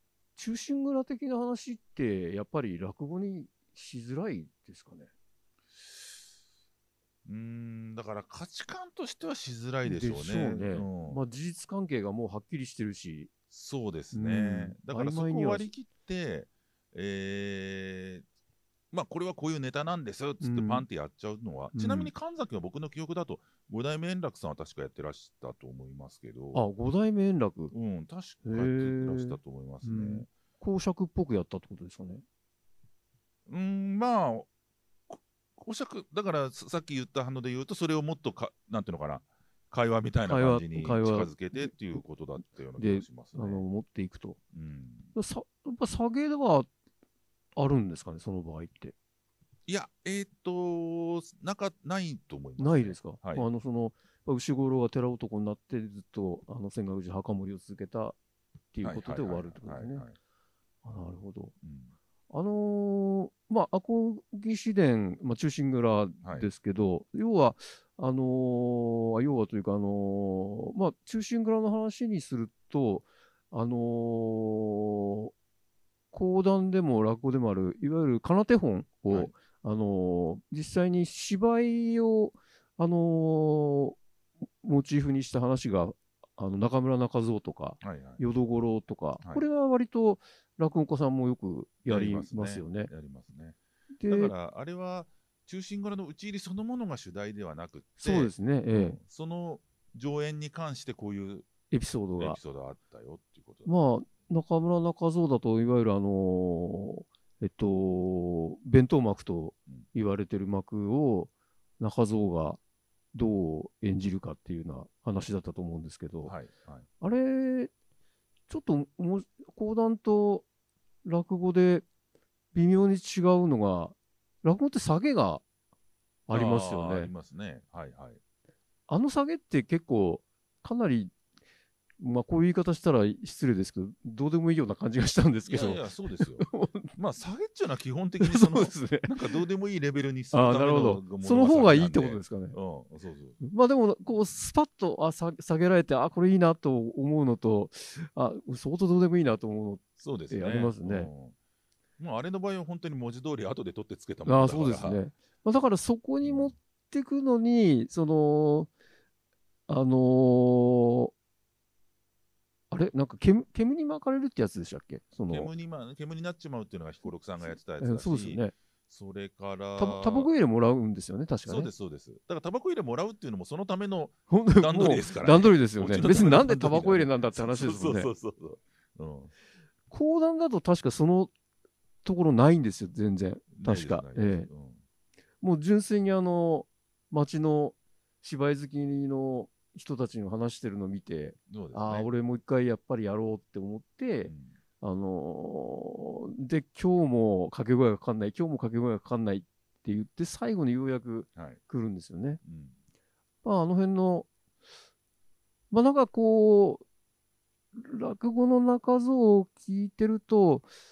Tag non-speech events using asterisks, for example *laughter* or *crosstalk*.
中心蔵的な話って、やっぱり落語にしづらいですかね。うーんだから価値観としてはしづらいでしょうね。でしょうねうんまあ、事実関係がもうはっきりしてるし、そうですね、うんだからそ曖昧こにをは割り切って、えーまあ、これはこういうネタなんですよっつってうんパンってやっちゃうのは、うんちなみに神崎は僕の記憶だと五代目円楽さんは確かやってらしたと思いますけあ、ど、五代目円楽、うん、確かやってらしたと思いますへーね。公爵っぽくやったってことですかね。うん、まあこお釈だからささっき言った反応で言うとそれをもっとかなんていうのかな会話みたいな会話感じに近会話づけてっていうことだったような気がしますあの、ね。持っていくと。うんさやっぱ下げはあるんですかね、その場合って。いや、えーっ、となか、ないと思います、ないですか、はいあのその牛五郎が寺男になって、ずっとあの仙岳寺墓守りを続けたっていうことで終わるってことですねはいはいはい。はいあなるほど。うんあのーまあ、アコギ市伝、まあ、中心蔵はいですけど、要は、あのーあ要はというか、あのーまあ、中心蔵の話にすると、あのー講談でも落語でもある、いわゆる空手本を、はいあのー実際に芝居を、あのーモチーフにした話が、あの中村中蔵とか、はいはい淀五郎とか、はいこれは割と落語家さんもよくやりますやよね。やりますね。でだから、あれは、中心蔵の打ち入りそのものが主題ではなくて、そうですね、ええその上演に関してこういうエピソードエがピ。ソードがあったよっていうことだまあ、中村中蔵だといわゆるあのーえっと、弁当幕と言われてる幕を中蔵がどう演じるかっていうような話だったと思うんですけど、はいはいあれ、ちょっともう講談と落語で微妙に違うのが、落語って下げがありますよあーあねり。ますね。はいはい。あの下げって結構、かなり、まあこういう言い方したら失礼ですけど、どうでもいいような感じがしたんですいけやど、いや、そうですよ。 *laughs* まあ、下げっちゅうのは基本的にそそうので、すね。なんかどうでもいいレベルにするあたあ、めなのるほどもの。が。その方がいいってことですすかねうん、。そうそう。まあでも、こう、スパッとあ下下げられて、あ、これいいなと思うのと、あ、相当どうでもいいなと思うのそうですえね。ありますねうん。まあ、あれの場合は本当に文字通り後で取ってつけたもあのあだかそら。うですね。まあ、だからそこに持ってくのに、その、あのーあれなんか煙煙に巻かれるってやつでしたっけその煙にまあ煙になっちまうっていうのが彦六さんがやってたやえつだし、そうですよね。それからタバタバコ入れもらうんですよね、確かね。そうですそうです。だからタバコ入れもらうっていうのもそのための *laughs* 本当に段取りですからねもう段取りですよこっねち。の別になんでタ段取りだバコ入れなんだって話ですもんね *laughs* そ。うそうそうそう。講談だと確かそのところないんですよ、全然。うん、確かないですないでえすうんもう純粋にあの、街の芝居好きの人たちの話してるのを見て、そうですね。ああ、俺もう一回やっぱりやろうって思って、うんあのーで、今日も掛け声がかかんない、今日も掛け声がかかんないって言って、最後にようやくはい。来るんですよね。うんまあ、あの辺の、まあ、なんかこう、落語の中像を聞いてると、